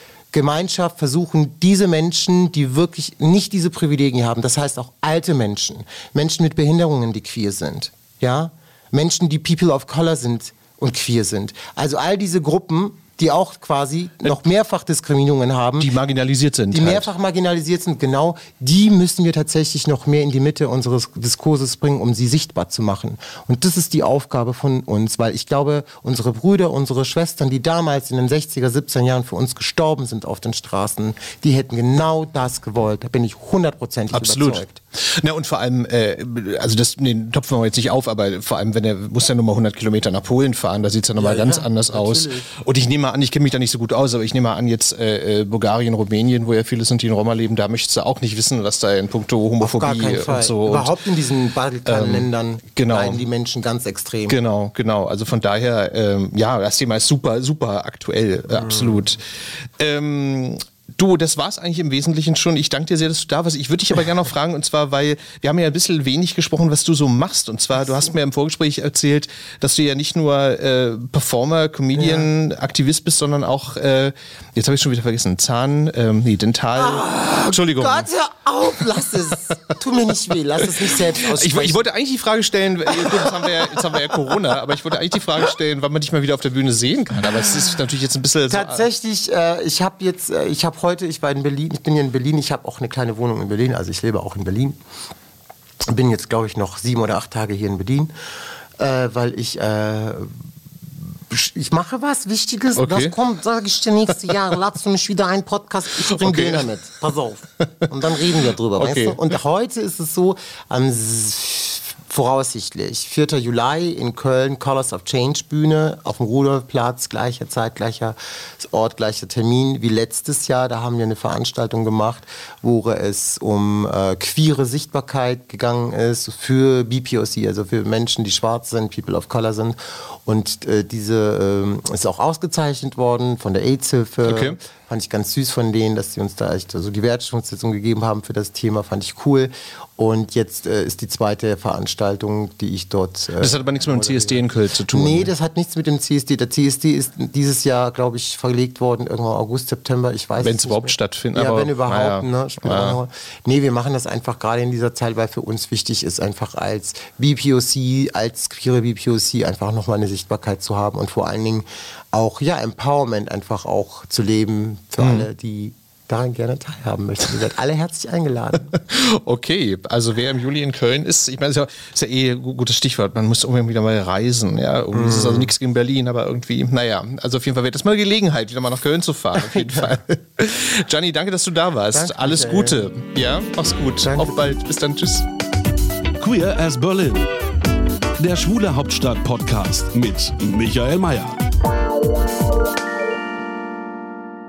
Gemeinschaft versuchen, diese Menschen, die wirklich nicht diese Privilegien haben, das heißt auch alte Menschen, Menschen mit Behinderungen, die queer sind, ja, Menschen, die People of Color sind und queer sind. Also all diese Gruppen die auch quasi noch mehrfach Diskriminierungen haben. Die marginalisiert sind. Die halt. mehrfach marginalisiert sind, genau. Die müssen wir tatsächlich noch mehr in die Mitte unseres Diskurses bringen, um sie sichtbar zu machen. Und das ist die Aufgabe von uns, weil ich glaube, unsere Brüder, unsere Schwestern, die damals in den 60er, 17 Jahren für uns gestorben sind auf den Straßen, die hätten genau das gewollt. Da bin ich hundertprozentig überzeugt. Na und vor allem, äh, also das, den Topf wir jetzt nicht auf, aber vor allem, wenn er muss ja nur mal 100 Kilometer nach Polen fahren, da sieht es ja nochmal ja, ganz ja, anders natürlich. aus. Und ich nehme mal an, ich kenne mich da nicht so gut aus, aber ich nehme mal an, jetzt äh, äh, Bulgarien, Rumänien, wo ja viele sind, die in Roma leben, da möchtest du auch nicht wissen, was da in puncto Homophobie und so. Überhaupt in diesen Balkanländern ähm, genau. leiden die Menschen ganz extrem. Genau, genau. Also von daher, ähm, ja, das Thema ist super, super aktuell, mhm. absolut. Ähm, Du, das war's eigentlich im Wesentlichen schon. Ich danke dir sehr, dass du da warst. Ich würde dich aber gerne noch fragen, und zwar, weil wir haben ja ein bisschen wenig gesprochen, was du so machst. Und zwar, du hast mir im Vorgespräch erzählt, dass du ja nicht nur äh, Performer, Comedian, ja. Aktivist bist, sondern auch, äh, jetzt habe ich schon wieder vergessen, Zahn, ähm, nee, Dental. Oh, Entschuldigung. Gott, hör auf, lass es. Tu mir nicht weh, lass es nicht selbst aussprechen. Ich, ich wollte eigentlich die Frage stellen, äh, gut, jetzt, haben wir ja, jetzt haben wir ja Corona, aber ich wollte eigentlich die Frage stellen, wann man dich mal wieder auf der Bühne sehen kann. Aber es ist natürlich jetzt ein bisschen... Tatsächlich, so, äh, ich habe jetzt, äh, ich habe heute, ich war in Berlin, ich bin hier in Berlin, ich habe auch eine kleine Wohnung in Berlin, also ich lebe auch in Berlin. Bin jetzt, glaube ich, noch sieben oder acht Tage hier in Berlin, äh, weil ich äh, ich mache was Wichtiges, okay. das kommt, sage ich dir nächstes Jahr, ladst du mich wieder einen Podcast, ich bringe okay. Döner mit, pass auf. Und dann reden wir drüber, okay. weißt du? Und heute ist es so, am voraussichtlich 4. Juli in Köln, Colors of Change Bühne auf dem Rudolfplatz, gleicher Zeit, gleicher Ort, gleicher Termin wie letztes Jahr. Da haben wir eine Veranstaltung gemacht, wo es um äh, queere Sichtbarkeit gegangen ist für BPOC, also für Menschen, die schwarz sind, People of Color sind. Und äh, diese äh, ist auch ausgezeichnet worden von der AIDS-Hilfe. Okay. Fand ich ganz süß von denen, dass sie uns da echt so die Wertschätzung gegeben haben für das Thema. Fand ich cool. Und jetzt äh, ist die zweite Veranstaltung, die ich dort. Äh, das hat aber nichts mit dem CSD in Köln zu tun. Nee, das hat nichts mit dem CSD. Der CSD ist dieses Jahr, glaube ich, verlegt worden, irgendwann August, September. Ich weiß Wenn es überhaupt stattfindet. Ja, wenn überhaupt. Ja. Ne, ja. Nee, wir machen das einfach gerade in dieser Zeit, weil für uns wichtig ist, einfach als BPOC, als queere BPOC einfach nochmal eine Sichtbarkeit zu haben und vor allen Dingen auch ja Empowerment einfach auch zu leben für mhm. alle, die daran gerne teilhaben möchten. Ihr seid alle herzlich eingeladen. okay, also wer im Juli in Köln ist, ich meine, ist ja, ist ja eh ein gutes Stichwort, man muss irgendwie wieder mal reisen. Ja? Mm. Es ist also nichts gegen Berlin, aber irgendwie, naja, also auf jeden Fall wird das mal eine Gelegenheit, wieder mal nach Köln zu fahren, auf jeden Fall. Gianni, danke, dass du da warst. Danke, Alles Gute. Ja, mach's gut. Danke. Auf bald. Bis dann. Tschüss. Queer as Berlin. Der Schwule Hauptstadt Podcast mit Michael Mayer.